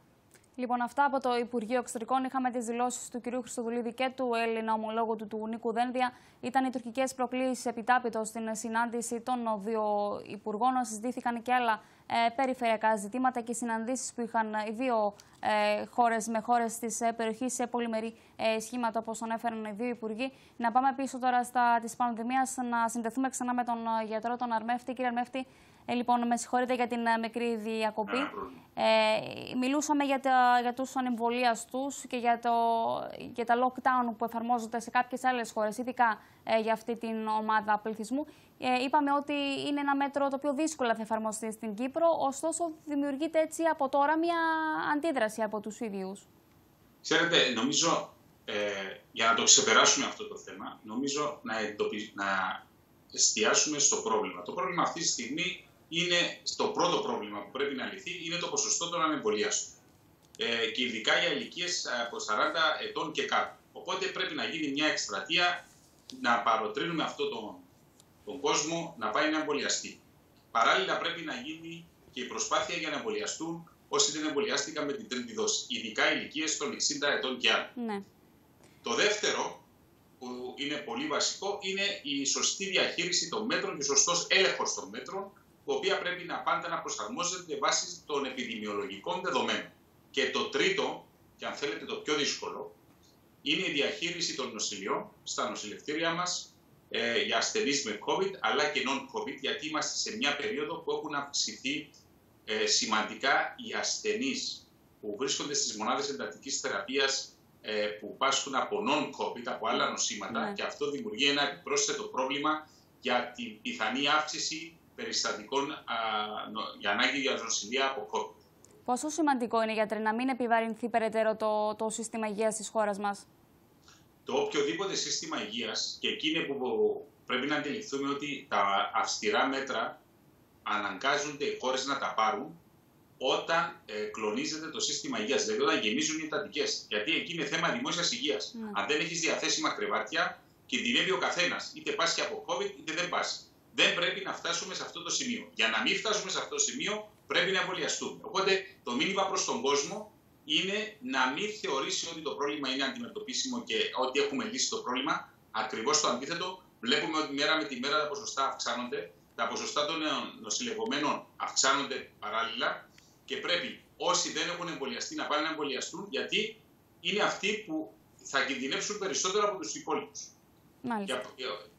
Λοιπόν, αυτά από το Υπουργείο Εξωτερικών. Είχαμε τις δηλώσεις του κ. Χριστοδουλίδη και του Έλληνα ομολόγου του, του Νίκου Δένδια. Ήταν οι τουρκικές προκλήσεις επιτάπητο στην συνάντηση των δύο υπουργών. Συζητήθηκαν και άλλα ε, περιφερειακά ζητήματα και συναντήσεις που είχαν οι δύο ε, χώρες με χώρες της ε, περιοχής σε πολυμερή ε, σχήματα, όπως ανέφεραν οι δύο υπουργοί. Να πάμε πίσω τώρα στα της πανδημίας, να συνδεθούμε ξανά με τον ε, γιατρό, τον Αρμέφτη. Κύριε Αρμέφτη, ε, λοιπόν, με συγχωρείτε για την ε, μικρή διακοπή. Ε, μιλούσαμε για, τα, για τους ανεμβολίαστους και για, το, για τα lockdown που εφαρμόζονται σε κάποιες άλλες χώρες, ειδικά ε, για αυτή την ομάδα πληθυσμού. Ε, είπαμε ότι είναι ένα μέτρο το οποίο δύσκολα θα εφαρμοστεί στην Κύπρο, ωστόσο δημιουργείται έτσι από τώρα μια αντίδραση από τους ίδιους. Ξέρετε, νομίζω, ε, για να το ξεπεράσουμε αυτό το θέμα, νομίζω να, να εστιάσουμε στο πρόβλημα. Το πρόβλημα αυτή τη στιγμή είναι στο πρώτο πρόβλημα που πρέπει να λυθεί, είναι το ποσοστό των ανεμβολίαστων. Ε, και ειδικά για ηλικίες από 40 ετών και κάτω. Οπότε πρέπει να γίνει μια εκστρατεία να παροτρύνουμε αυτό τον, τον κόσμο να πάει να εμβολιαστεί. Παράλληλα πρέπει να γίνει και η προσπάθεια για να εμβολιαστούν όσοι δεν εμβολιάστηκαν με την τρίτη δόση. Ειδικά ηλικίες των 60 ετών και άνω. Ναι. Το δεύτερο που είναι πολύ βασικό είναι η σωστή διαχείριση των μέτρων και ο σωστός έλεγχος των μέτρων η οποία πρέπει να πάντα να προσαρμόζεται βάσει των επιδημιολογικών δεδομένων. Και το τρίτο, και αν θέλετε το πιο δύσκολο, είναι η διαχείριση των νοσηλειών στα νοσηλευτήρια μας ε, για ασθενείς με COVID αλλά και non-COVID, γιατί είμαστε σε μια περίοδο που έχουν αυξηθεί ε, σημαντικά οι ασθενείς που βρίσκονται στις μονάδες εντατικής θεραπείας ε, που πάσχουν από non-COVID, από άλλα νοσήματα ναι. και αυτό δημιουργεί ένα επιπρόσθετο πρόβλημα για την πιθανή αύξηση περιστατικών για ανάγκη για νοσηλεία από COVID. Πόσο σημαντικό είναι, γιατρέ, να μην επιβαρυνθεί περαιτέρω το, το σύστημα υγείας της χώρας μας; Το οποιοδήποτε σύστημα υγείας και εκείνη που πρέπει να αντιληφθούμε ότι τα αυστηρά μέτρα αναγκάζονται οι χώρες να τα πάρουν όταν ε, κλονίζεται το σύστημα υγείας, δηλαδή όταν γεμίζουν οι εντατικές. Γιατί εκεί είναι θέμα δημόσιας υγείας. Ναι. Αν δεν έχεις διαθέσιμα κρεβάτια, κινδυνεύει ο καθένας. Είτε πάσχει από COVID είτε δεν πάσχει δεν πρέπει να φτάσουμε σε αυτό το σημείο. Για να μην φτάσουμε σε αυτό το σημείο, πρέπει να εμβολιαστούμε. Οπότε το μήνυμα προς τον κόσμο είναι να μην θεωρήσει ότι το πρόβλημα είναι αντιμετωπίσιμο και ότι έχουμε λύσει το πρόβλημα. Ακριβώς το αντίθετο, βλέπουμε ότι μέρα με τη μέρα τα ποσοστά αυξάνονται, τα ποσοστά των νοσηλευομένων αυξάνονται παράλληλα και πρέπει όσοι δεν έχουν εμβολιαστεί να πάνε να εμβολιαστούν, γιατί είναι αυτοί που θα κινδυνεύσουν περισσότερο από τους υπόλοιπους.